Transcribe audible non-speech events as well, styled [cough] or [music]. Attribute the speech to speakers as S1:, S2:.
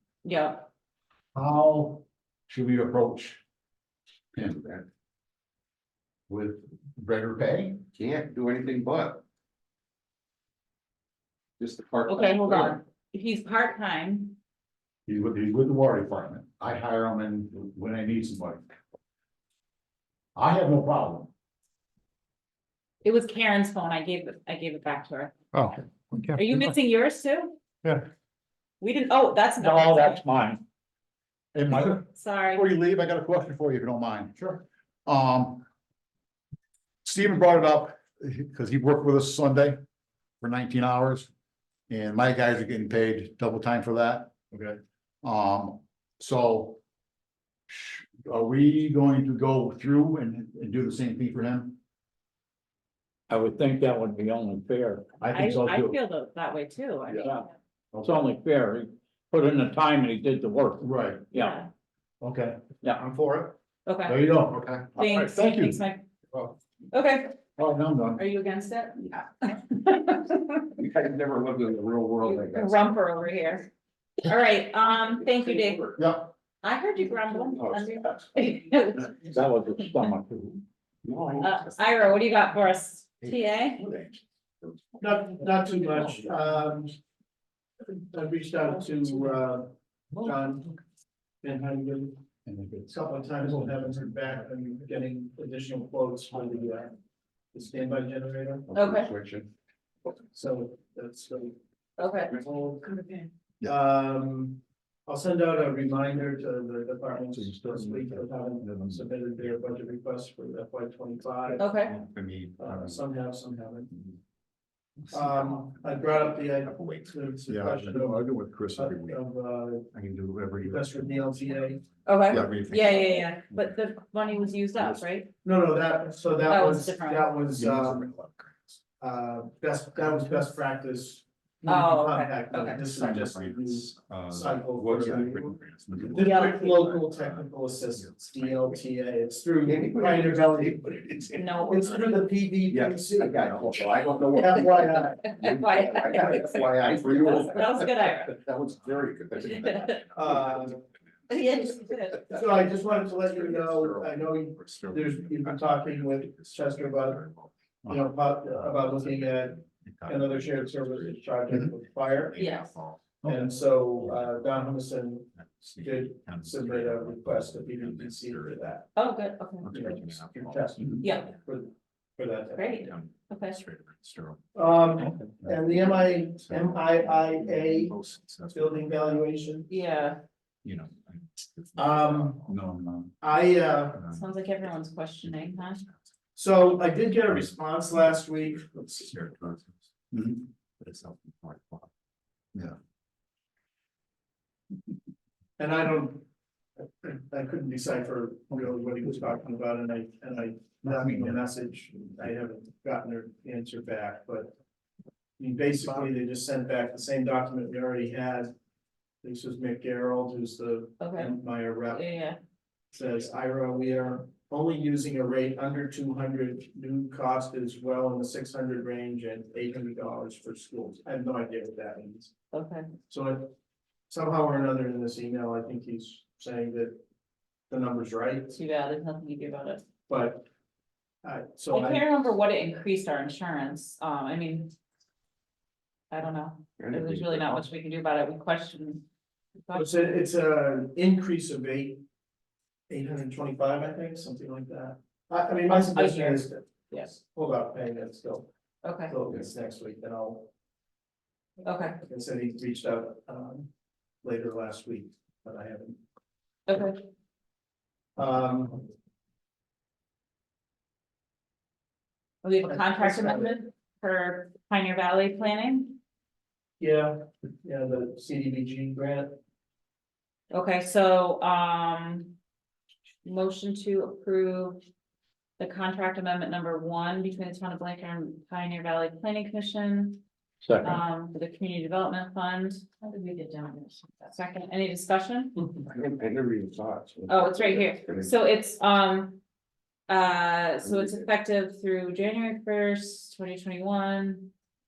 S1: Yeah,
S2: How should we approach? him then? With greater pay?
S3: Can't do anything but. Just the part.
S1: okay, hold on. He's part-time,
S2: He's with, he's with the water department. I hire him in when I need somebody. I have no problem.
S1: it was Karen's phone, I gave, it- I gave it back to her.
S4: Oh.
S1: Are you missing yours too?
S4: Yeah.
S1: We didn't, oh, that's.
S2: No, that's mine. And my,
S1: Sorry,
S2: before you leave, I got a question for you, if you don't mind. Sure. Um. Steven brought it up, because he worked with us Sunday for nineteen hours. And my guys are getting paid double time for that.
S4: Okay.
S2: Um, so. sh- Are we going to go through and, and do the same thing for him?
S4: I would think that would be only fair.
S2: I
S1: I, I
S2: think so too.
S1: feel tho- that way too, I mean.
S4: Yeah. It's only fair. He put in the time and he did the work.
S2: Right,
S4: Yeah.
S2: okay.
S4: Yeah,
S2: I'm for it.
S1: Okay,
S2: There you go. Okay.
S1: thanks,
S2: Thank you.
S1: thanks, Mike.
S2: Well-
S1: Okay,
S2: Oh, now I'm done.
S1: are you against it? Yeah.
S3: You guys never lived in the real world, I guess.
S1: Rumper over here. All right, um, thank you, Dave.
S2: Yeah.
S1: I heard you grumble.
S3: Oh,
S1: Uh,
S4: That was his stomach.
S1: [laughs] Ira, what do you got for us? TA?
S5: Not, not too much, um. I reached out to, uh, John Van Huntington a couple of times, and haven't heard back, I'm getting additional quotes for the, uh. The standby generator,
S1: Okay.
S5: so that's, so
S1: Okay.
S5: Um, I'll send out a reminder to the departments this week, that haven't submitted their budget requests for FY twenty-five.
S1: Okay,
S3: For me.
S2: Oh.
S5: Uh, some have, some haven't,
S3: Um,
S5: um, I brought up the, uh,
S3: Couple weeks.
S5: to, to
S2: Yeah, I
S5: question
S2: do I
S5: of,
S2: do with Chris every week.
S5: of, uh,
S2: I can do every.
S5: request from the LTA.
S1: okay.
S2: Yeah, everything.
S1: Yeah, yeah, yeah, but the money was used up, right?
S5: No, no, that, so
S1: That
S5: that
S1: was
S5: was,
S1: different.
S5: that was, um,
S2: Yeah.
S5: uh, best, that was best practice.
S1: Oh, okay,
S5: Contact,
S1: okay.
S5: This is just a new
S3: uh,
S5: cycle
S2: what's
S5: for-
S2: that?
S5: District Local Technical Assistance, DLTA, it's through. Pioneer Valley. [laughs]
S1: No.
S5: It's through the PVPC.
S3: Yes, I got it. Well, I don't know. what-
S5: FYI,
S1: FYI.
S3: I got it,
S1: [laughs]
S3: FYI for you.
S1: That was good, Ira.
S3: That was very good.
S5: uh,
S1: Yes, you did.
S5: so I just wanted to let you know, I know you, there's, you've been talking with Chester about, you
S3: Uh-huh.
S5: know, about, about looking at another shared services
S2: Mm-hmm.
S5: project with fire.
S1: Yes.
S5: And so, uh, Don Humison
S2: Oh.
S5: did submit a request to be reconsidered for that.
S1: Oh, good, okay,
S5: you know, your testimony
S1: Yeah.
S5: For for that.
S1: great, okay.
S5: Um, and the M I, M I I A building valuation,
S1: Yeah,
S2: You know.
S5: um,
S2: No, no.
S5: I, uh,
S1: sounds like everyone's questioning, huh?
S5: so I did get a response last week. Mm-hmm. And I don't, I- I couldn't decipher really what he was talking about and I, and I, left him a message, I haven't gotten her answer back, but. I mean, basically, they just sent back the same document we already had. This was McGarrald, who's the
S1: Okay,
S5: Empire
S1: yeah,
S5: rep,
S1: yeah,
S5: says, Ira, we are only using a rate under two hundred. New cost is well in the six hundred range and eight hundred dollars for schools. I have no idea what that means.
S1: okay,
S5: So I- somehow or another in this email, I think he's saying that the number's right,
S1: too bad, there's nothing you do about it.
S5: but. I, so
S1: I can't
S5: I,
S1: remember what it increased our insurance, um, I mean. I don't know, there's really not much we can do about it, we question.
S5: it's a, it's an increase of eight, eight hundred and twenty-five, I think, something like that. I, I mean, my suggestion is that,
S1: Yes,
S5: hold up, paying that still,
S1: okay,
S5: till this next week, then I'll,
S1: okay,
S5: like I said, he reached out, um, later last week, but I haven't.
S1: okay,
S5: Um,
S1: we have a contract amendment for Pioneer Valley Planning.
S5: yeah, yeah, the
S1: [laughs]
S5: CDBG grant,
S1: Okay, so, um. Motion to approve. The contract amendment number one between the town of Blanker and Pioneer Valley Planning Commission,
S4: Second,
S1: um, for the Community Development Fund. How did we get down this? Second, any discussion?
S3: I didn't- I never even saw it. so-
S1: Oh, it's right here. So it's, um. Uh, so it's effective through January first, twenty twenty-one.